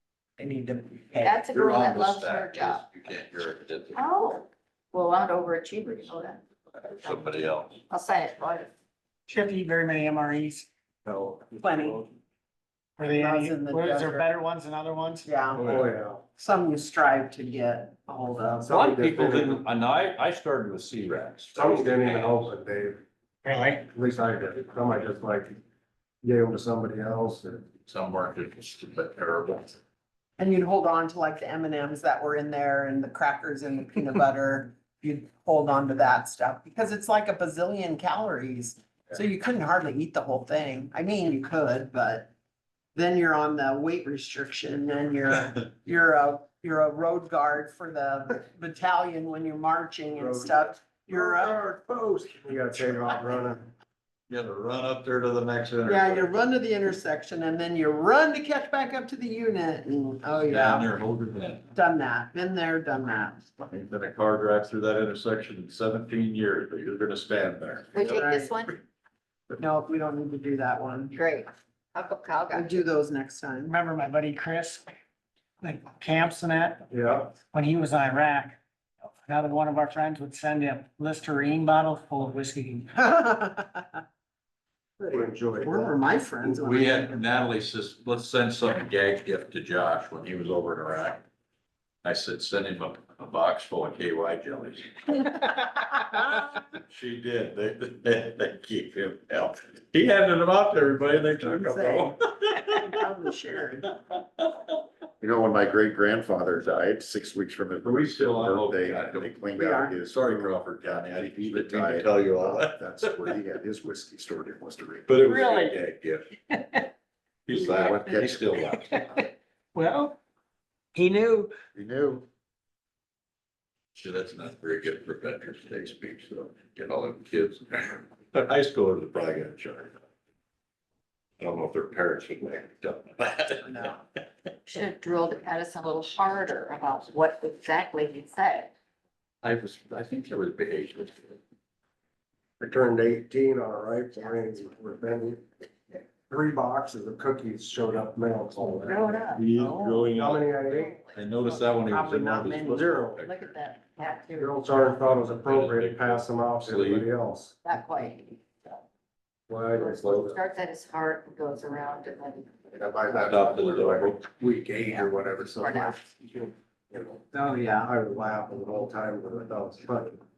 They need to. pay us. That's a You're girl on that the loves her stack, job. you can't, you're a dip- Oh, well, I'm an overachiever, you know that. somebody else. I'll say it right. Should be very many MREs. no. Plenty. Oh, Are they Lots any, in the what- is there desert. better ones than other ones? Yeah, Oh, yeah. some you strive to get a hold of. A lot of people didn't, and I, I started with C-Rex. Some didn't even open, Dave, Really? at least I did, some I just like gave them to somebody else and. Some weren't, but terrible. And you'd hold on to like the M and Ms that were in there and the crackers and the peanut butter. You'd hold on to that stuff because it's like a bazillion calories. So you couldn't hardly eat the whole thing. I mean, you could, but then you're on the weight restriction and you're, you're a, you're a road guard for the battalion when you're marching and Road. stuff. You're a our post. You gotta take off running. You had to run up there to the next. Yeah, you run to the intersection and then you run to catch back up to the unit and, oh Down yeah, there, hold your hand. done that, been there, done that. Ain't been a car drive through that intersection in seventeen years, but you're gonna stand there. We take this one, No, we don't need to do that one. great. Uncle Cal We'll got do those next time. Remember my buddy Chris? Like camps and that, Yeah, when he was in Iraq. Another one of our friends would send him Listerine bottles full of whiskey. we enjoyed Where were that. my friends? when We I- had Natalie says, let's send some gag gift to Josh when he was over in Iraq. I said, send him a, a box full of KY jellies. She did. They, they, they keep him out. He handed them out to everybody and they took them home. Probably shared. You know, when my great grandfather died, six weeks from his Are we still on? Oh, birthday, God, they cleaned we out are. his. Sorry, Crawford County. I didn't He mean to retired. tell you all that, That's where he had his whiskey stored in West Rica. but it was a Really? good gag gift. He's laughing. He's still laughing. Well, he knew. He knew. Sure, that's not very good for Veterans Day speech, so get all them kids. But high schoolers are probably gonna charge. I don't know if their parents would make it up. No. Should have drilled at us a little harder about what exactly he said. I was, I think there was behavior. I turned eighteen on a right plane, we're bending. Three boxes of cookies showed up mailed. all that. Grow it up. He's Oh. growing How up. many I ate? I noticed that when he was Probably in not one of his. many. football Zero. pictures. Look at that tattoo, Your old sergeant thought it was appropriate to pass them off to everybody else. not quite. Why? I just love that. Starts at his heart and goes around and then. And I buy that Adopted a like dog. week eight or whatever, so. Or not. You know, Oh, yeah. I was laughing the whole time, but I thought it was funny.